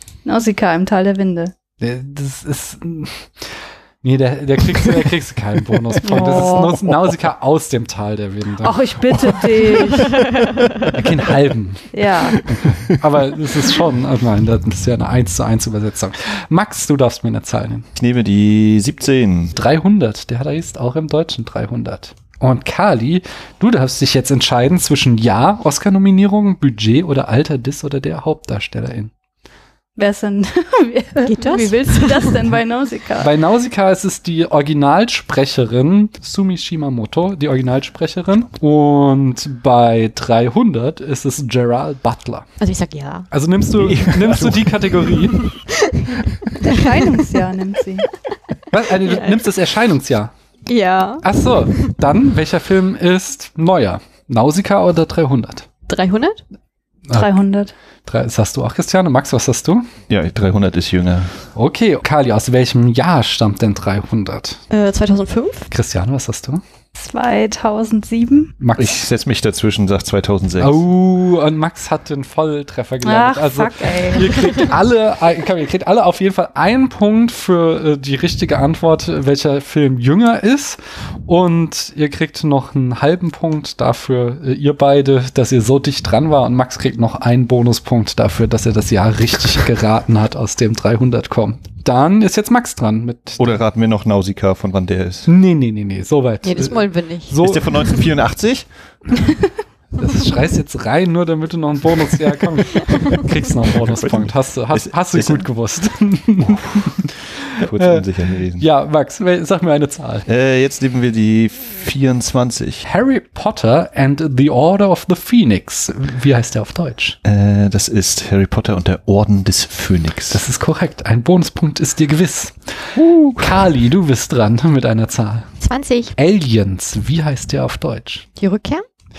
Nausicaa, im Tal der Winde. Äh, Das ist. Nee, da, da, kriegst, du- da kriegst du keinen Bonuspunkt. Oh. Das ist Naus- Nausicaa aus dem Tal der Winde. Ach, ich bitte dich. Äh, Keinen halben. Ja. Aber das ist schon, oh nein, das ist ja eine 1 zu 1 Übersetzung. Max, du darfst mir eine Zahl nennen. Ich nehme die 17. 300, der heißt auch im Deutschen 300. Und Kali, du darfst dich jetzt entscheiden zwischen Ja, Oscar-Nominierung, Budget oder Alter des oder der Hauptdarstellerin. Wer ist denn? Geht das? Wie willst du das denn bei Nausicaa? Bei Nausicaa ist es die Originalsprecherin Sumi Shimamoto, die Originalsprecherin. Und bei 300 ist es Gerald Butler. Also ich sag ja. Also nimmst du, nimmst du die Kategorie, Erscheinungsjahr nimmt sie. was, äh, du nimmst das Erscheinungsjahr. Ja. Ach so, dann welcher Film ist neuer? Nausicaa oder 300? 300? Ah. 300. Drei, das hast du auch, Christiane. Max, was hast du? Ja, 300 ist jünger. Okay, Kali, aus welchem Jahr stammt denn 300? Äh, 2005? Christiane, was hast du? 2007? Max. Ich setze mich dazwischen, sag 2006. Oh, und Max hat den Volltreffer gelandet. Also, Ach, fuck, ey. Ihr kriegt alle, äh, komm, ihr kriegt alle auf jeden Fall einen Punkt für äh, die richtige Antwort, äh, welcher Film jünger ist. Und ihr kriegt noch einen halben Punkt dafür, äh, ihr beide, dass ihr so dicht dran war. Und Max kriegt noch einen Bonuspunkt dafür, dass er das Jahr richtig geraten hat, aus dem 300 kommt. Dann ist jetzt Max dran mit. Oder raten wir noch Nausicaa, von wann der ist? Nee, nee, nee, nee, soweit. Nee, Äh, das wollen wir nicht. so, Ist der von 1984? das schreist jetzt rein, nur damit du noch einen Bonus. Ja, komm, kriegst noch einen Bonuspunkt. Hast du, hast, Ist- hast du ist- gut gewusst. Kurz Äh, unsicher gewesen. Ja, Max, wel- sag mir eine Zahl. Äh, jetzt nehmen wir die 24. Harry Potter and the Order of the Phoenix. Wie heißt der auf Deutsch? Äh, das ist Harry Potter und der Orden des Phönix. Das ist korrekt. Ein Bonuspunkt ist dir gewiss. Uh. Kali, du bist dran mit einer Zahl. 20. Aliens, wie heißt der auf Deutsch? Die Rückkehr?